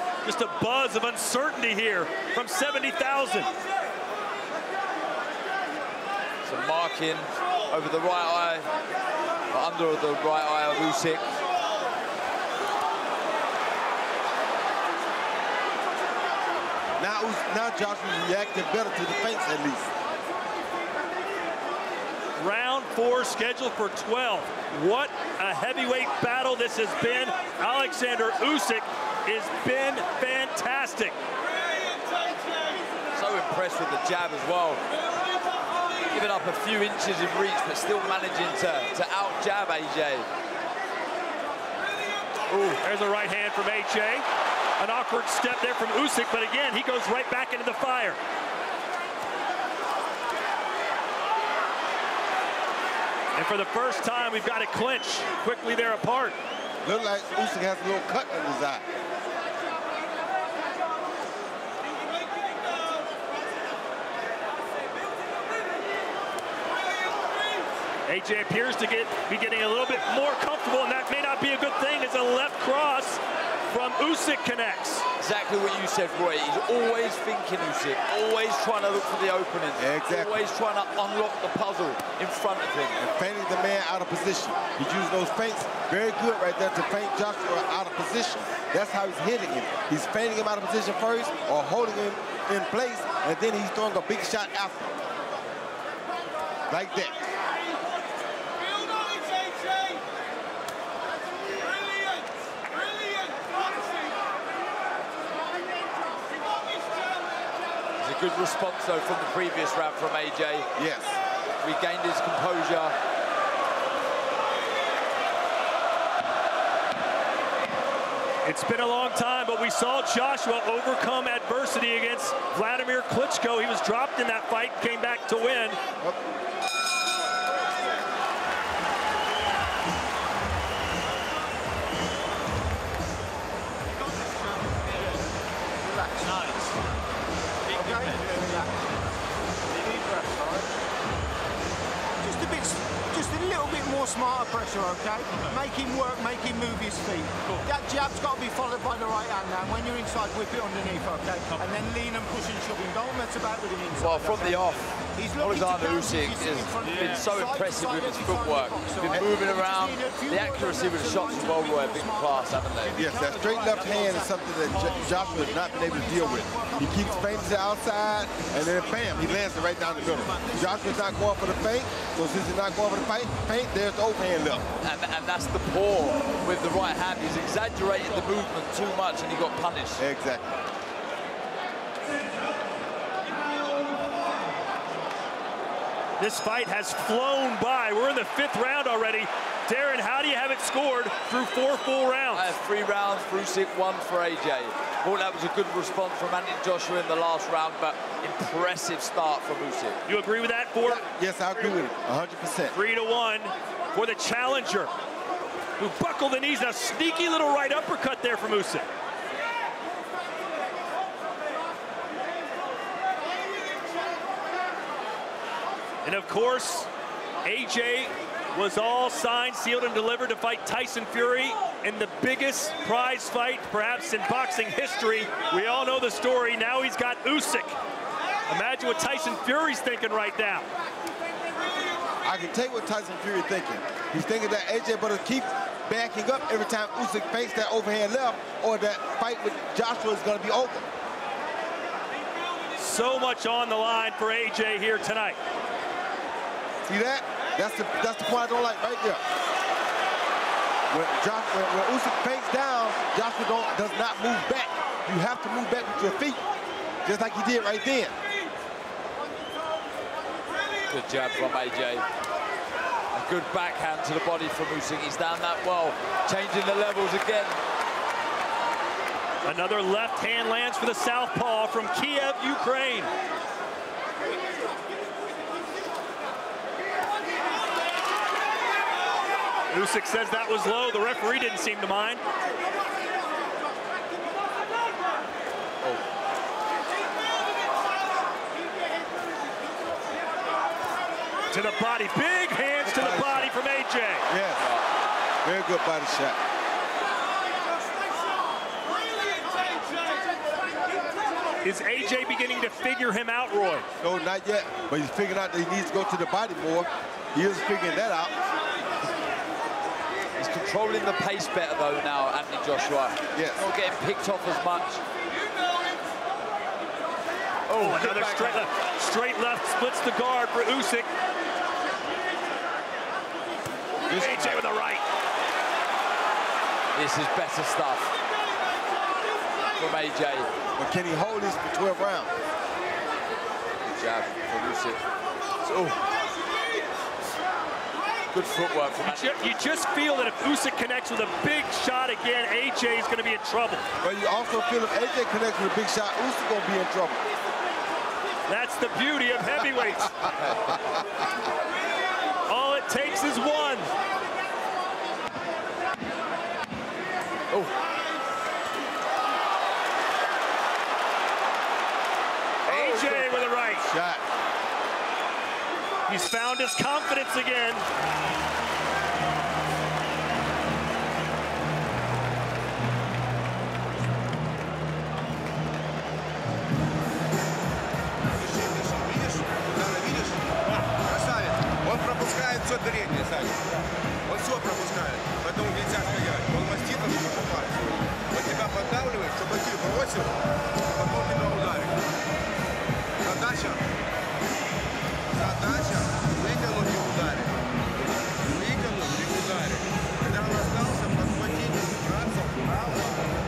Just a buzz of uncertainty here from 70,000. Some marking over the right eye, under the right eye of Usyk. Now, Us- now Joshua's reacting better to the feints at least. Four scheduled for 12. What a heavyweight battle this has been. Alexander Usyk has been fantastic. So impressed with the jab as well. Giving up a few inches in reach, but still managing to, to out-jab AJ. Ooh, there's a right hand from AJ. An awkward step there from Usyk, but again, he goes right back into the fire. And for the first time, we've got a clinch. Quickly they're apart. Look like Usyk has a little cut in his eye. AJ appears to get be getting a little bit more comfortable, and that may not be a good thing as a left cross from Usyk connects. Exactly what you said, Roy. He's always thinking Usyk, always trying to look for the opening. Exactly. Always trying to unlock the puzzle in front of him. Feinting the man out of position. He's using those feints very good right there to feint Joshua out of position. That's how he's hitting him. He's feinting him out of position first or holding him in place, and then he's throwing a big shot after. Like that. Good response, though, from the previous round from AJ. Yes. Regained his composure. It's been a long time, but we saw Joshua overcome adversity against Vladimir Klitschko. He was dropped in that fight, came back to win. Nice. Smarter pressure, okay? Make him work, make him move his feet. That jab's got to be followed by the right hand now. When you're inside, whip it underneath, okay? And then lean and push and shove him. Don't mess about with him inside. Well, from okay? the off, He's looking to Alexander counter Usyk if he's in has front been so impressive with his every time he footwork. Been moving around. need a few The accuracy with the shots and as well were to big class, haven't they? Yes, that straight left hand is something that Jo- Joshua has not been able to deal with. He keeps feinting to the outside, and then bam, he lands it right down the middle. Joshua's not going for the feint, so since he's not going for the feint, feint there's the overhand left. And, and that's the paw with the right hand. He's exaggerated the movement too much and he got punished. Exactly. This fight has flown by. We're in the fifth round already. Darren, how do you have it scored through four full rounds? Uh, three rounds, for Usyk, one for AJ. Thought that was a good response from Anthony Joshua in the last round, but impressive start from Usyk. You agree with that, Ford? Yes, I agree with it, 100%. Three to one for the challenger, who buckled the knees. A sneaky little right uppercut there from Usyk. And of course, AJ was all signed, sealed, and delivered to fight Tyson Fury in the biggest prize fight, perhaps in boxing history. We all know the story. Now he's got Usyk. Imagine what Tyson Fury's thinking right now. I can tell what Tyson Fury thinking. He's thinking that AJ better keep backing up every time Usyk fakes that overhand left, or that fight with Joshua is going to be over. So much on the line for AJ here tonight. See that? That's the that's the part I don't like right there. When, Josh, when, when Usyk fakes down, Joshua don't, does not move back. You have to move back with your feet, just like he did right then. Good jab from AJ. A good backhand to the body from Usyk. He's down that well, changing the levels again. Another left hand lands for the southpaw from Kiev, Ukraine. Usyk says that was low. The referee didn't seem to mind. To the body. Big hands to the body from AJ. Yes. Very good body shot. Is AJ beginning to figure him out, Roy? No, not yet. But he's figuring out that he needs to go to the body more. He is figuring that out. He's controlling the pace better though now, Anthony Joshua. Yes. Not getting picked off as much. Oh, good another straight backhand. left. Straight left splits the guard for Usyk. AJ with a right. This is better stuff from AJ. But can he hold this for 12 rounds? Good jab from Usyk. So, good footwork from Anthony. Ju- You just feel that if Usyk connects with a big shot again, AJ is going to be in trouble. But you also feel if AJ connects with a big shot, Usyk gonna be in trouble. That's the beauty of heavyweights. All it takes is one. His confidence again. Все переднее, Саня. Он все пропускает. Поэтому нельзя стоять. Он мастит, он попасть. Он тебя поддавливает, чтобы ты бросил, потом тебя ударит. Задача. Задача Вытянул и ударил. Вытянул и ударил. Когда он остался под ботинком, братцев, право.